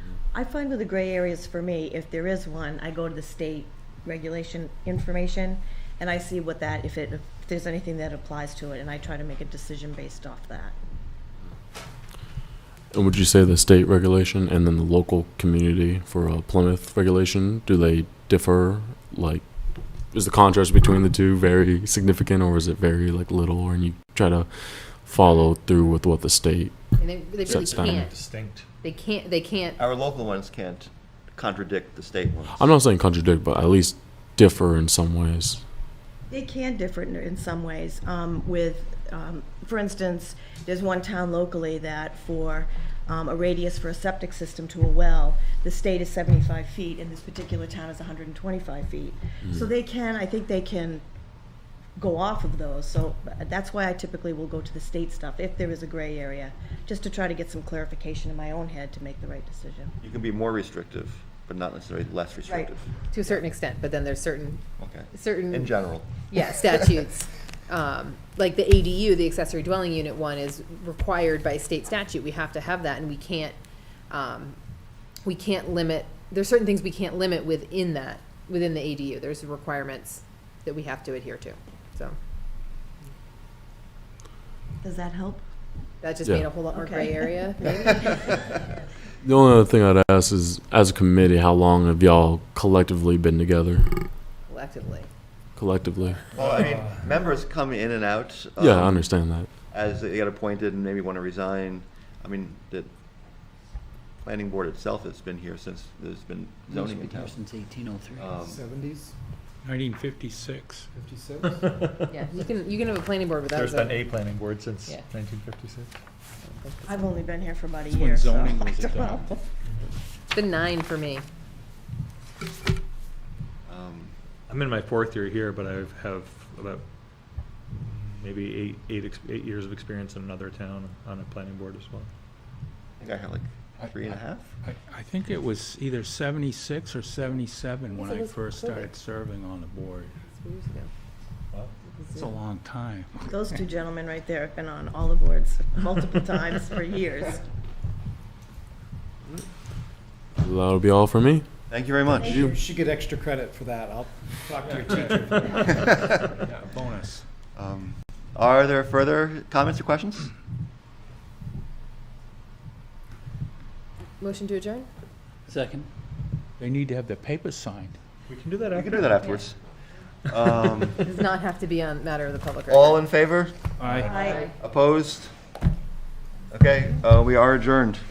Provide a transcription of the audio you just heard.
I find with the gray areas for me, if there is one, I go to the state regulation information and I see what that, if it, if there's anything that applies to it, and I try to make a decision based off that. And would you say the state regulation and then the local community for uh, Plymouth regulation, do they differ? Like, is the contrast between the two very significant or is it very like little and you try to follow through with what the state? And they, they really Sets down. can't. distinct. They can't. They can't. Our local ones can't contradict the state ones. I'm not saying contradict, but at least differ in some ways. They can differ in- in some ways um, with, um, for instance, there's one town locally that for um, a radius for a septic system to a well, the state is 75 feet and this particular town is 125 feet. So Mm. they can, I think they can go off of those. So uh, that's why I typically will go to the state stuff if there is a gray area, just to try to get some clarification in my own head to make the right decision. You can be more restrictive, but not necessarily less restrictive. to a certain extent, but then there's certain, Okay. certain. In general. Yeah, statutes. Um, Like the ADU, the accessory dwelling unit one is required by state statute. We have to have that and we can't, um, we can't limit, there's certain things we can't limit within that, within the ADU. There's requirements that we have to adhere to. So Does that help? that just Yeah. made a whole lot more gray Okay. area. The only other thing I'd ask is, as a committee, how long have y'all collectively been together? Collectively. Collectively? Well, I mean, members come in and out. Yeah, I um, understand that. As they get appointed and maybe want to resign. I mean, the planning board itself has been here since there's been He's zoning in been here town. since 1803. Um, 70s, 1956. 56? Yeah, you can, you can have a planning board without. There's been zoning. a planning board since Yeah. 1956. I've only been here for about a That's when year, so. zoning was I don't know. adopted. It's been nine for me. um, I'm in my fourth year here, but I have about maybe eight, eight, ex- eight years of experience in another town on a planning board as well. I think I had like three and a half. I, I think it was either seventy-six or seventy-seven when Yes, it I was first COVID. started serving on the board. It's years ago. It's a long time. Those two gentlemen right there have been on all the boards multiple times for years. That'll be all for me. Thank you very much. You should get extra credit for that. I'll talk to your teacher. Yeah, bonus. Um, Are there further comments or questions? Motion to adjourn? Second. They need to have their papers signed. We can do that You after. can do that afterwards. Um, Does not have to be on matter of the public record. All in favor? Aye. Opposed? Okay, uh, we are adjourned.